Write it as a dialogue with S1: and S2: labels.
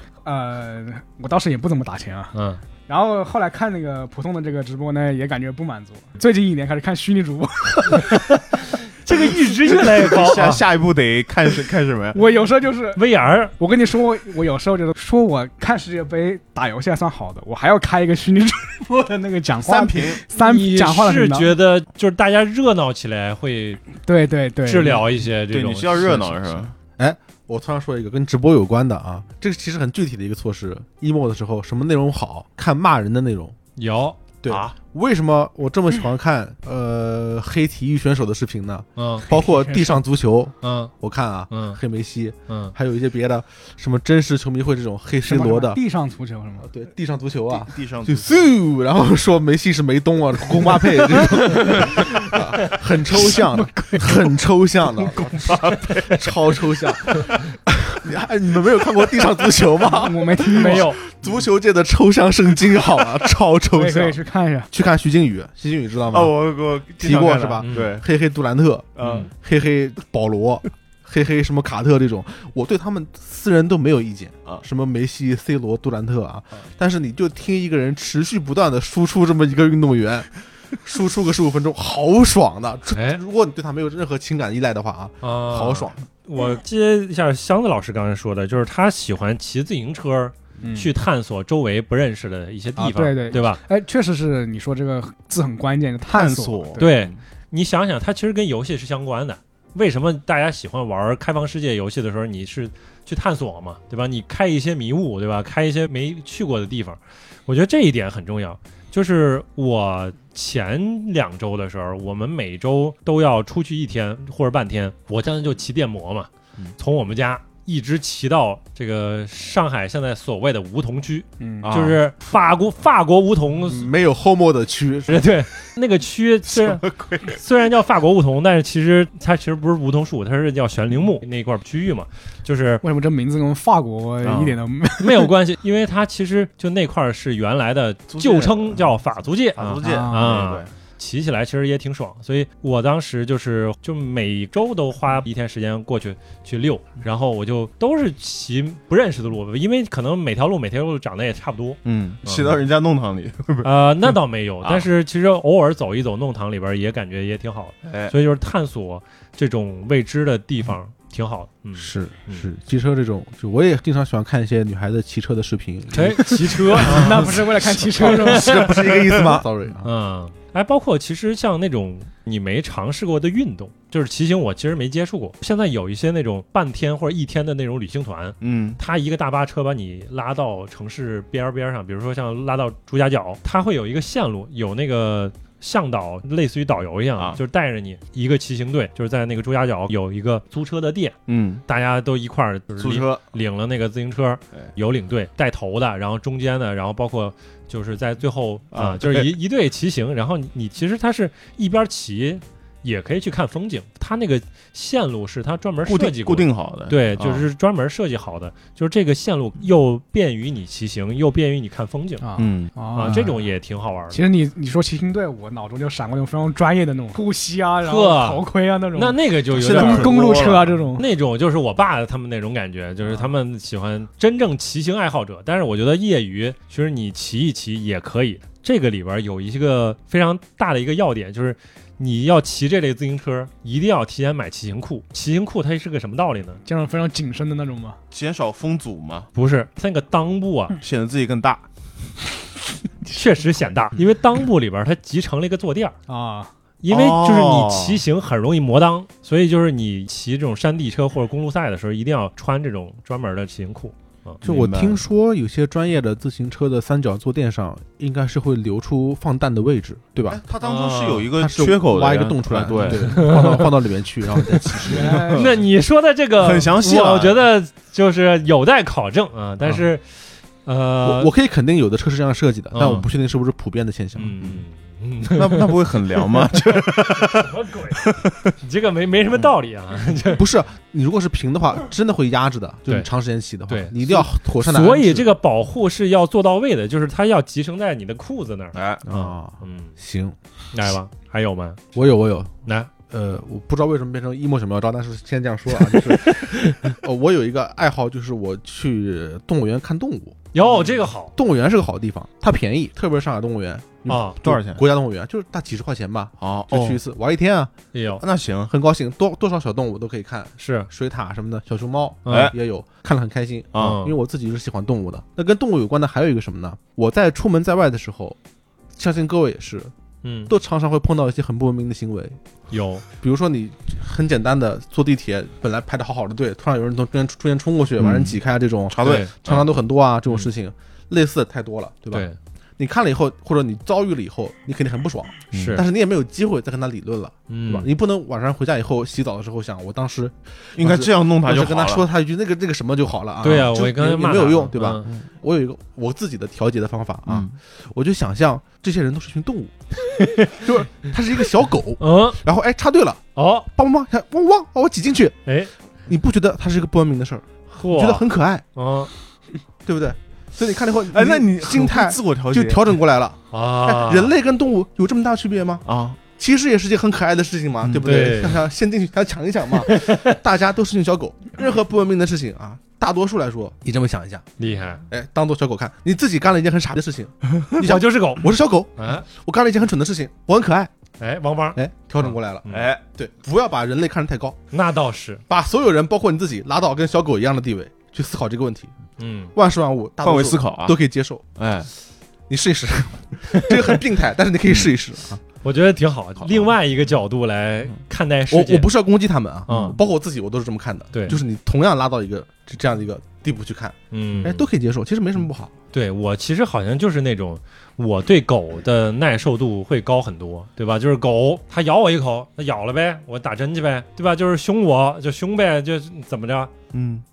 S1: 呃，我当时也不怎么打钱啊。
S2: 嗯，
S1: 然后后来看那个普通的这个直播呢，也感觉不满足。最近一年开始看虚拟主播，
S2: 这个阈值越来 越高
S3: 下
S2: 啊
S3: 下一步得看是看什么呀？
S1: 我有时候就是。
S2: VR
S1: 我跟你说，我有时候就是说我看世界杯打游戏还算好的，我还要开一个虚拟主播的那个讲话
S3: 三屏
S1: 三
S2: 你
S1: 讲话的
S2: 是
S1: 频道
S2: 觉得就是大家热闹起来会
S1: 对对对
S2: 治疗一些这
S3: 对，
S2: 种
S3: 你需要热闹
S2: 事情
S3: 是？吧？
S4: 我突然说一个跟直播有关的啊，这个其实很具体的一个措施。emo 的时候，什么内容好看？骂人的内容。
S2: 有，
S4: 对
S3: 啊，
S4: 为什么我这么喜欢 看呃黑体育选手的视频呢？
S2: 嗯
S4: 包括地上足球，
S2: 嗯
S4: 我看啊，
S2: 嗯
S4: 黑梅西，
S2: 嗯，
S4: 还有一些别的什么真实球迷会这种黑 C
S1: 什么
S4: 罗的，
S1: 地上足球什么
S4: 啊对，地上足球啊，
S3: 地地
S1: 嗯
S3: 上
S4: 就
S3: 足
S4: 嗖，然后说梅西是梅东啊， 宫巴佩这种， 啊很抽象的，很抽象的，超抽象。 你哎，你们没有看过地上足球吗？
S1: 我没听过
S2: 没，有
S4: 足球界的抽象圣经，好啊，超抽
S1: 可以可
S4: 象
S1: 以。去看一下。
S4: 去看徐静宇，徐静宇知道吗？
S3: 哦，我我
S4: 提过是吧
S2: 嗯
S3: 对，
S4: 嘿嘿杜兰特，
S3: 嗯，
S4: 嘿嘿保罗，嘿嘿什么卡特这种，我对他们私人都没有意见
S3: 啊
S4: 什么梅西、C 罗、杜兰特啊
S3: 啊，
S4: 但是你就听一个人持续不断的输出这么一个运动员，输出个十五分钟，好爽的。这
S2: 哎
S4: 如果你对他没有任何情感依赖的话啊，
S2: 啊，
S4: 好爽。
S2: 我接一下箱子老师刚才说的，就是他喜欢骑自行车去探索周围不认识的一些地
S1: 嗯啊
S2: 方，
S1: 对对
S2: 吧？
S1: 哎，确实是你说这个字很关键，探索。
S3: 索
S2: 对你想想，它其实跟游戏是相关的。为什么大家喜欢玩开放世界游戏的时候，你是去探索嘛，对吧？你开一些迷雾，对吧？开一些没去过的地方，我觉得这一点很重要。就是我前两周的时候，我们每周都要出去一天或者半天，我现在就骑电摩嘛
S3: 嗯，
S2: 从我们家一直骑到这个上海现在所谓的梧桐区，
S1: 嗯
S3: 啊嗯
S2: 就是法国法国梧桐
S4: 没有 homo 的区，
S2: 对对，那个区虽然虽然叫法国梧桐，但是其实它其实不是梧桐树，它是叫悬铃
S3: 嗯
S2: 木那块区域嘛，就是
S1: 为什么这名字跟法国
S2: 啊
S1: 一点都没？
S2: 没有关系，因为它其实就那块是原来的
S3: 足
S2: 旧
S3: 界嗯
S2: 称叫法租界
S3: 法
S2: 啊
S3: 租，界
S1: 啊
S2: 啊
S3: 对对
S2: 骑起来其实也挺爽，所以我当时就是就每周都花一天时间过去去溜，然后我就都是骑不认识的路，因为可能每条路每条路长得也差不多，
S3: 嗯，骑到人家弄堂里，
S2: 呃，那倒没有，
S3: 啊
S2: 但是其实偶尔走一走弄堂里边也感觉也挺好的。
S3: 哎，
S2: 所以就是探索这种未知的地方挺好的。嗯，
S4: 是
S2: 嗯
S4: 是，骑车这种，就我也经常喜欢看一些女孩子骑车的视频，
S2: 哎， 骑车，
S1: 那不是为了看啊 骑车是吧？
S4: 这不是一个意思吗？Sorry 啊，
S2: 嗯，哎，包括其实像那种你没尝试过的运动，就是骑行，我其实没接触过。现在有一些那种半天或者一天的那种旅行团。
S3: 嗯，
S2: 他一个大巴车把你拉到城市边儿边儿上，比如说像拉到朱家角，他会有一个线路，有那个向导，类似于导游一样，
S3: 啊
S2: 就是带着你一个骑行队，就是在那个朱家角有一个租车的店，
S3: 嗯，
S2: 大家都一块儿就是
S3: 租
S2: 领
S3: 车，
S2: 领了那个自行车
S3: 哎，
S2: 有领队带头的，然后中间的，然后包括就是在最后啊、
S3: 啊
S2: 就是
S3: 对
S2: 一一队骑行，然后你你其实它是一边骑也可以去看风景，它那个线路是它专门
S3: 固
S2: 设计
S3: 定
S2: 过
S3: 固
S2: 的。
S3: 定
S1: 嗯
S3: 好的，
S2: 对，
S3: 啊
S2: 就是专门设计好的，就是这个线路又便于你骑行，又便于你看风景
S1: 啊
S3: 嗯，
S2: 啊，这种。也挺好玩的。
S1: 其实你你说骑行队，我脑中就闪过那种非常专业的那种护膝啊，然后
S2: 呵
S1: 头盔啊那种，
S2: 那那个就有
S3: 现在
S2: 点
S1: 公
S3: 很
S1: 公路
S3: 多
S1: 车
S3: 了
S1: 啊这种，
S2: 那种就是我爸他们那种感觉，
S1: 啊
S2: 就是他们喜欢真正骑行爱好者。但是我觉得业余，其实你骑一骑也可以。这个里边有一个非常大的一个要点，就是你要骑这类自行车，一定要提前买骑行裤。骑行裤它是个什么道 理呢？
S1: 这种非常紧身的那种嘛。
S3: 减少风阻嘛，
S2: 不是它那个裆部啊，
S3: 显得自己更大，
S2: 确实显大，因为裆部里边它集成了一个坐垫儿。
S1: 啊，
S2: 因为就是你
S3: 哦
S2: 骑行很容易磨裆，所以就是你骑这种山地车或者公路赛的时候，一定要穿这种专门的骑行裤。嗯
S4: 就我
S3: 明白
S4: 听说有些专业的自行车的三角坐垫上应该是会留出放弹的位置，对吧
S3: 哎？它当中是有一
S4: 它
S3: 个
S4: 是
S3: 缺口的呀，
S4: 挖一个洞出来，
S3: 啊对，
S4: 放到放到里面 去，然后再起
S1: 原来
S4: 嗯
S2: 那你说的这个
S3: 很详细了
S2: 我觉得就是有待考证啊，但是呃
S4: 嗯
S3: 啊
S4: 我，我可以肯定有的车是这样设计
S3: 嗯
S4: 的，但我不确定是不是普遍的现象。
S2: 嗯嗯，
S3: 那那不会很凉吗？
S2: 什么鬼？你这个没没什么道理啊。
S4: 不是，你如果是平的话，真的会压着的，就是
S2: 对
S4: 你长时间骑的话
S2: 对，
S4: 你一定要妥善的。
S2: 所以这
S4: 个
S2: 个保护是要做到位的，就是它要集成在你的裤子那儿。
S3: 哎，
S4: 啊，
S2: 嗯，
S4: 行，
S2: 来吧，还有吗？
S4: 我有我有，
S2: 来，
S4: 呃，我不知道为什么变成一莫小妙招，但是先这样说 啊，就是呃，我有一个爱好，就是我去动物园看动物。
S2: 哟，这个好
S4: 动物园是个好地方，它便宜，特别是上海动物园，
S2: 啊，
S3: 多少钱？
S4: 国家动物园就是大几十块钱吧，
S3: 哦，
S4: 就去一
S3: 哦
S4: 次玩一天啊，
S2: 也有
S3: 那行，
S4: 很高兴，多多少小动物都可以看，
S2: 是
S4: 水獭什么的，小熊猫
S2: 嗯
S3: 哎
S4: 也有，看了很开心。
S3: 啊
S2: 嗯
S4: 因为我自己是喜欢动物的。那跟动物有关的还有一个什么呢？我在出门在外的时候，相信各位也是，
S2: 嗯，
S4: 都常常会碰到一些很不文明的行为。
S2: 有
S4: 比如说，你很简单的坐地铁，本来排的好好的队，突然有人从中间出现冲过去，
S3: 嗯
S4: 把人挤开啊，这种
S3: 插队，嗯
S4: 常常都很多啊，这种事情类似的太多了，对吧？
S2: 对
S4: 你看了以后，或者你遭遇了以后，你肯定很不爽，
S3: 嗯
S2: 是
S4: 但，是你也没有机会再跟他理论了，对吧？
S2: 嗯
S4: 你不能晚上回家以后洗澡的时候想，我当时
S3: 应该这样弄它
S4: 我
S3: 就
S4: 就
S3: 好
S4: 跟他
S3: 了
S4: 说他一句那个那个什么就好了啊。
S2: 对啊，
S4: 就
S2: 我也刚才
S4: 也也
S2: 骂
S4: 没有
S2: 他
S4: 用，对吧？
S2: 嗯
S4: 我有一个我自己的调节的方法啊，
S3: 啊，
S4: 我就想象这些人都是群动 物，就是它是一个小狗，
S2: 嗯，
S4: 然后哎插队了，
S2: 哦，
S4: 帮帮帮，看汪汪，啊把我挤进去，
S2: 哎，
S4: 你不觉得它是一个不文明的事儿？
S2: 嚯，
S4: 你觉得很可爱，
S2: 嗯
S4: 对不对？所以你看了以后，
S3: 哎，那你
S4: 心态
S3: 自我调节
S4: 就调整过来了。
S2: 啊，
S4: 哎人类跟动物有这么大区别吗？
S3: 啊，
S4: 其实也是件很可爱的事情嘛，
S3: 嗯
S4: 对不
S2: 对
S4: 想想先进去，想抢一抢嘛。大家都是群小狗，任何不文明的事情啊，大多数来说，你这么想一下，
S2: 厉害，
S4: 哎，当做小狗看，你自己干了一件很傻的事情，你
S2: 我
S4: 想
S2: 就是狗，
S4: 我是小狗，
S2: 哎
S4: 我干了一件很蠢的事情，我很可爱，
S2: 哎，王八，
S4: 哎，调整过来了。
S2: 嗯
S3: 哎，
S4: 对，不要把人类看得太高，
S2: 那倒是，
S4: 把所有人，包括你自己，拉到跟小狗一样的地位去思考这个问题。
S2: 嗯，
S4: 万事万物，大
S3: 换
S4: 多
S3: 位
S4: 数
S3: 思考啊
S4: 都，可以接受，
S3: 哎，
S4: 你试一试，这个很病态，但是你可以试一试啊。
S2: 我觉得挺好
S3: 好。
S2: 另外一个角度来看待世
S4: 嗯我
S2: 界，
S4: 我不是要攻击他们啊，
S2: 嗯
S4: 包括我自己，我都是这么看的。
S2: 对
S4: 就是你同样拉到一个这这样的一个地步去看，
S2: 嗯，
S4: 哎，都可以接受，其实没什么不好。
S2: 对我其实好像就是那种我对狗的耐受度会高很多，对吧？就是狗它咬我一口，它咬了呗，我打针去呗，对吧？就是凶我就凶呗，就怎么着？
S3: 嗯，